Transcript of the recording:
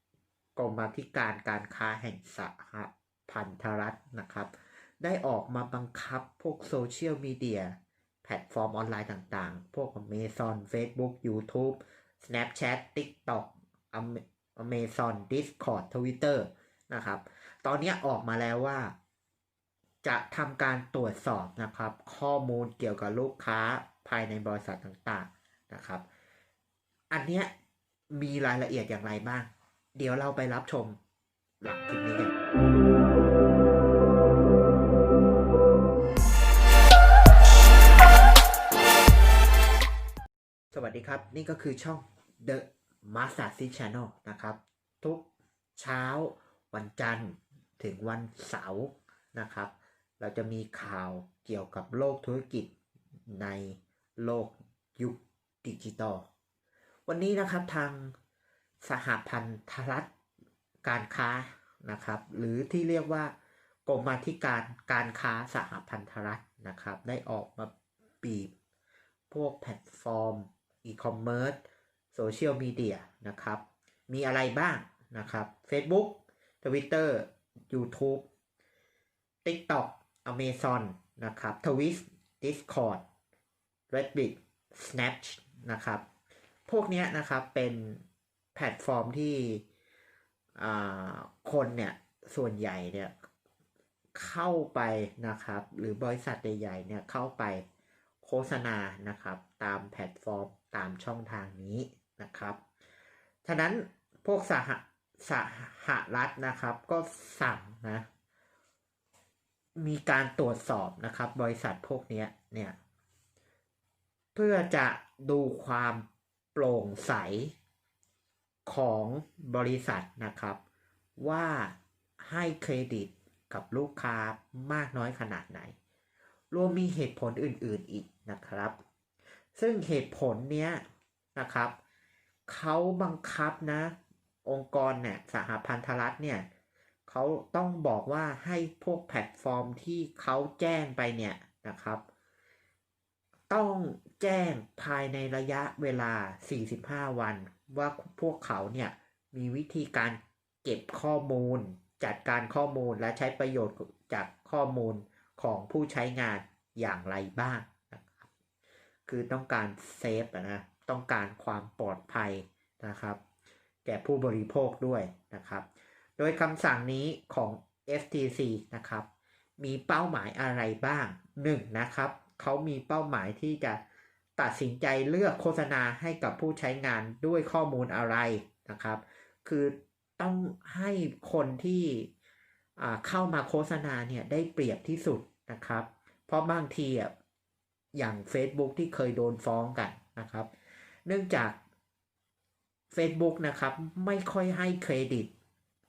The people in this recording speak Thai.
กรมธิการการค้าแห่งสหพันธรัฐนะครับ ได้ออกมาบังคับพวกโซเชียลมีเดียแพลตฟอร์มออนไลน์ต่างๆ พวก Amazon Facebook YouTube Snapchat TikTok Amazon Discord Twitter นะครับ ตอนนี้ออกมาแล้วว่า จะทำการตรวจสอบนะครับ ข้อมูลเกี่ยวกับลูกค้าภายในบริษัทต่างๆนะครับ อันเนี้ยมีรายละเอียดอย่างไรบ้าง เดี๋ยวเราไปรับชมหลังคลิปนี้กันสวัสดีครับ นี่ก็คือช่อง The Master Channel นะครับ ทุกเช้าวันจันทร์ถึงวันเสาร์นะครับ เราจะมีข่าวเกี่ยวกับโลกธุรกิจในโลกยุคดิจิตอล วันนี้นะครับทางสหพันธรัฐการค้านะครับ หรือที่เรียกว่ากรมธิการการค้าสหพันธรัฐนะครับ ได้ออกมาปีบพวกแพลตฟอร์มอีคอมเมิร์ซโซเชียลมีเดียนะครับ มีอะไรบ้างนะครับ Facebook Twitter YouTube TikTok Amazon นะครับ Twitch Discord Reddit Snap นะครับ พวกนี้นะครับเป็นแพลตฟอร์มที่คนเนี่ยส่วนใหญ่เนี่ยเข้าไปนะครับ หรือบริษัทใหญ่ๆเนี่ยเข้าไปโฆษณานะครับ ตามแพลตฟอร์มตามช่องทางนี้นะครับ ฉะนั้นพวกสหสหรัฐนะครับก็สั่งนะมีการตรวจสอบนะครับ บริษัทพวกนี้เนี่ยเพื่อจะดูความ ร่งใสของบริษัทนะครับ ว่าให้เครดิตกับลูกค้ามากน้อยขนาดไหน รวมมีเหตุผลอื่นๆอีกนะครับ ซึ่งเหตุผลเนี้ยนะครับเขาบังคับนะ องค์กรเนี่ยสหพันธรัฐเนี่ยเขาต้องบอกว่าให้พวกแพลตฟอร์มที่เขาแจ้งไปเนี่ยนะครับ ต้องแจ้งภายในระยะเวลา 45 วัน ว่าพวกเขาเนี่ยมีวิธีการเก็บข้อมูล จัดการข้อมูลและใช้ประโยชน์จากข้อมูลของผู้ใช้งานอย่างไรบ้างนะครับคือต้องการเซฟนะต้องการความปลอดภัยนะครับ แก่ผู้บริโภคด้วยนะครับ โดยคำสั่งนี้ของ FTC นะครับ มีเป้าหมายอะไรบ้าง 1. นะครับ เขามีเป้าหมายที่จะตัดสินใจเลือกโฆษณาให้กับผู้ใช้งานด้วยข้อมูลอะไรนะครับ คือต้องให้คนที่เข้ามาโฆษณาเนี่ยได้เปรียบที่สุดนะครับ เพราะบางทีอย่าง Facebook ที่เคยโดนฟ้องกันนะครับ เนื่องจาก Facebook นะครับไม่ค่อยให้เครดิต